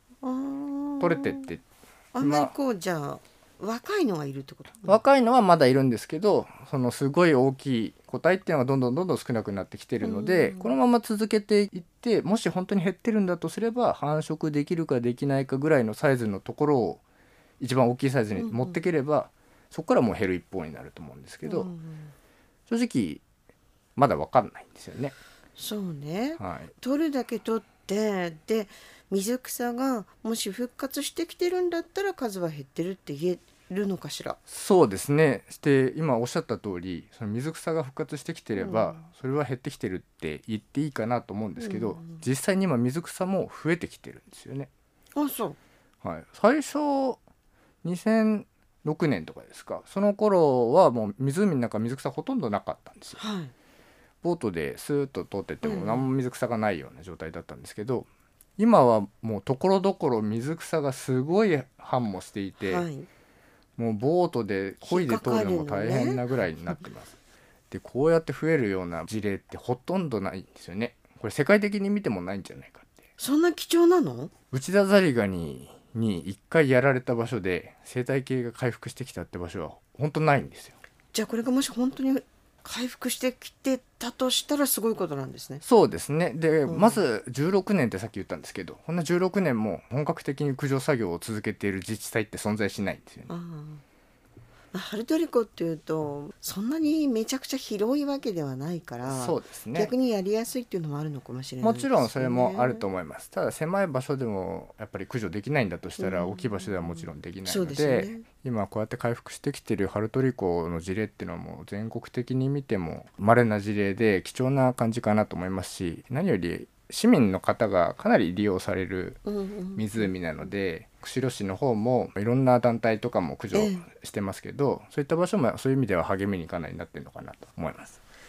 う取取れてってあんまりこうじゃあ若いのがいるってこと若いのはまだいるんですけどそのすごい大きい個体っていうのがどんどんどんどん少なくなってきてるので、うんこのまま続けていってもし本当に減ってるんだとすれば繁殖できるかできないかぐらいのサイズのところを一番大きいサイズに持ってければ、そこからもう減る一方になると思うんですけど、うんうん正直まだ分かんないんですよね。そうねはい、取るだけ取ってで水草がもし復活してきてるんだったら数は減ってるって言えるのかしらそうですねして今おっしゃった通りその水草が復活してきてれば、うんそれは減ってきてるって言っていいかなと思うんですけど、うん実際に今水草も増えてきてるんですよね。あそうはい、最初2006年とかですかその頃はもう湖の中水草ほとんどなかったんですよ。はいボートでスーッと通ってってうもん何も水草がないような状態だったんですけど、今はもうところどころ水草がすごい繁茂していて。はいもうボートで漕いで通るのも大変なぐらいになってます。でこうやって増えるような事例ってほとんどないんですよね。これ世界的に見てもないんじゃないかって。そんな貴重なのウチダザリガニに一回やられた場所で生態系が回復してきたって場所は本当ないんですよ。じゃあこれがもし本当に回復してきてたとしたらすごいことなんですね。そうですねで、うんまず16年ってさっき言ったんですけどこんな16年も本格的に駆除作業を続けている自治体って存在しないんですよねああハルトリコっていうとそんなにめちゃくちゃ広いわけではないからそうですね逆にやりやすいっていうのもあるのかもしれないもですちね、ろんそれもあると思います、ただ狭い場所でもやっぱり駆除できないんだとしたらうん大きい場所ではもちろんできないそのうで,、ですよね今こうやって回復してきてるハルトリコの事例っていうのはもう全国的に見ても稀な事例で貴重な感じかなと思いますし何より市民の方がかなり利用されるうんうん湖なので釧路市の方もいろんな団体とかも駆除えしてますけど、そういった場所もそういう意味では励みにかなりなってるのかなと思います。